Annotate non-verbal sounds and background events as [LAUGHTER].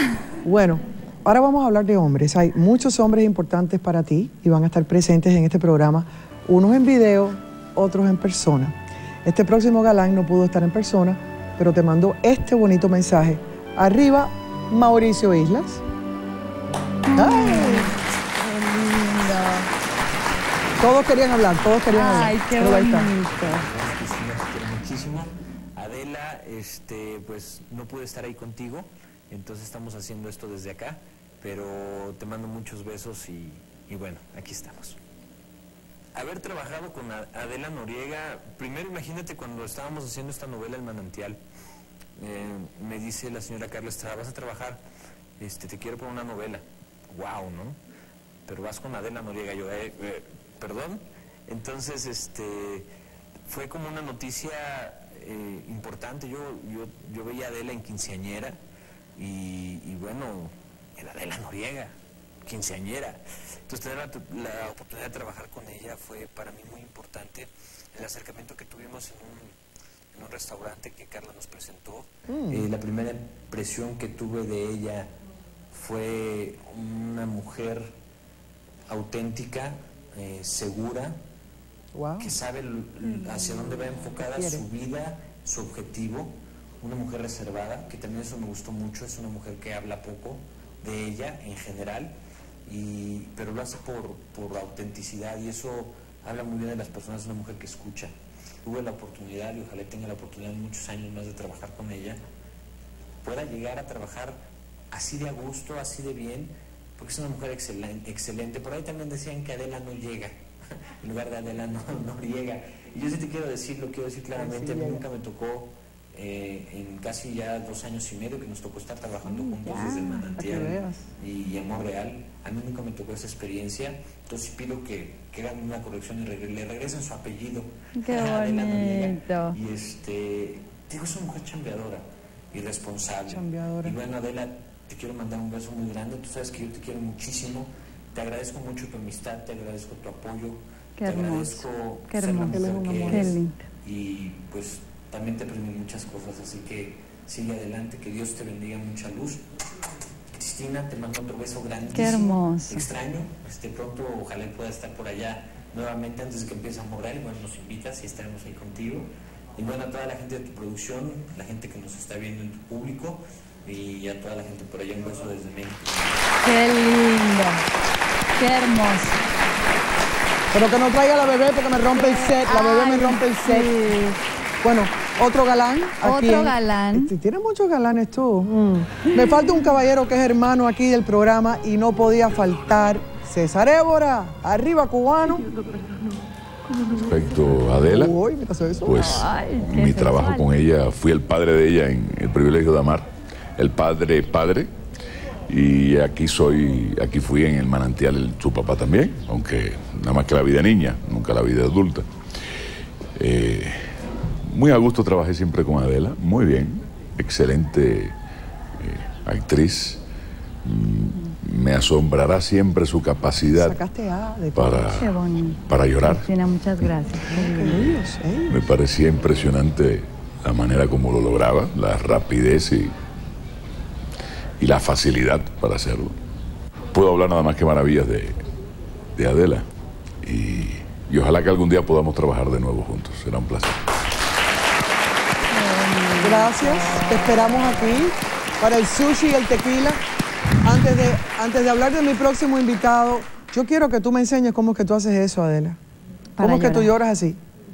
[LAUGHS] bueno, ahora vamos a hablar de hombres. Hay muchos hombres importantes para ti y van a estar presentes en este programa, unos en video, otros en persona. Este próximo galán no pudo estar en persona, pero te mandó este bonito mensaje. Arriba, Mauricio Islas. Ay. Todos querían hablar, todos querían hablar. Ay, qué Pero bonito. Adela, este, pues no pude estar ahí contigo, entonces estamos haciendo esto desde acá, pero te mando muchos besos y, bueno, aquí estamos. Haber trabajado con Adela Noriega, primero imagínate cuando estábamos haciendo esta novela El Manantial, eh, me dice la señora Carla Estrada, vas a trabajar, este, te quiero para una novela. Wow, ¿no? Pero vas con Adela Noriega, yo, eh, eh, perdón. Entonces, este, fue como una noticia eh, importante. Yo, yo, yo veía a Adela en quinceañera y, y bueno, era Adela Noriega, quinceañera. Entonces tener la, la oportunidad de trabajar con ella fue para mí muy importante. El acercamiento que tuvimos en un, en un restaurante que Carla nos presentó. Eh, la primera impresión que tuve de ella fue una mujer auténtica, eh, segura, Wow. que sabe hacia dónde va enfocada Quiere. su vida, su objetivo, una mujer reservada, que también eso me gustó mucho, es una mujer que habla poco de ella en general, y, pero lo hace por, por autenticidad y eso habla muy bien de las personas, es una mujer que escucha. Tuve la oportunidad y ojalá tenga la oportunidad en muchos años más de trabajar con ella, pueda llegar a trabajar así de a gusto, así de bien, porque es una mujer excelen- excelente. Por ahí también decían que Adela no llega, en lugar de Adela no, no llega. Y yo sí te quiero decir, lo quiero decir claramente, a mí nunca me tocó, eh, en casi ya dos años y medio que nos tocó estar trabajando Mm, juntos ya, desde el manantial y, y Amor Real, a mí nunca me tocó esa experiencia, entonces pido que, que hagan una corrección y regre- le regresen su apellido. Qué a Adela Noriega. Y este, digo, es una mujer chambeadora y responsable. Chambeadora. Y bueno, Adela, te quiero mandar un beso muy grande. Tú sabes que yo te quiero muchísimo. Te agradezco mucho tu amistad, te agradezco tu apoyo. Qué te hermoso, agradezco qué ser la hermoso. Mujer que eres. Y pues también te aprendí muchas cosas, así que sigue adelante, que Dios te bendiga mucha luz. Cristina, te mando otro beso grandísimo. Qué hermoso. Extraño. Este, pronto ojalá pueda estar por allá nuevamente antes de que empiece a morar. Y bueno, nos invitas y estaremos ahí contigo. Y bueno, a toda la gente de tu producción, la gente que nos está viendo en tu público y a toda la gente por allá, un beso desde México. Qué lindo. Qué hermoso. Pero que no traiga la bebé porque me rompe el set. La bebé me rompe el set. sí. Bueno, otro galán. aquí Otro en- galán. Este, Tienes muchos galanes tú. Mm. Me falta un caballero que es hermano aquí del programa y no podía faltar. César Évora, arriba cubano. Respecto a Adela, Uy, me pasó eso. pues Ay, mi trabajo con ella, fui el padre de ella en el privilegio de amar, el padre padre, y aquí soy, aquí fui en el manantial su papá también, aunque nada más que la vida niña, nunca la vida adulta. Eh, muy a gusto trabajé siempre con Adela, muy bien, excelente eh, actriz. Mm, Me asombrará siempre su capacidad Sacaste A de para, para llorar. Cristina, muchas gracias. Me parecía impresionante la manera como lo lograba, la rapidez y, y la facilidad para hacerlo. Puedo hablar nada más que maravillas de, de Adela y, y ojalá que algún día podamos trabajar de nuevo juntos. Será un placer. Gracias. Te esperamos aquí para el sushi y el tequila. Antes de, antes de hablar de mi próximo invitado, yo quiero que tú me enseñes cómo es que tú haces eso, Adela. ¿Cómo es que tú lloras así?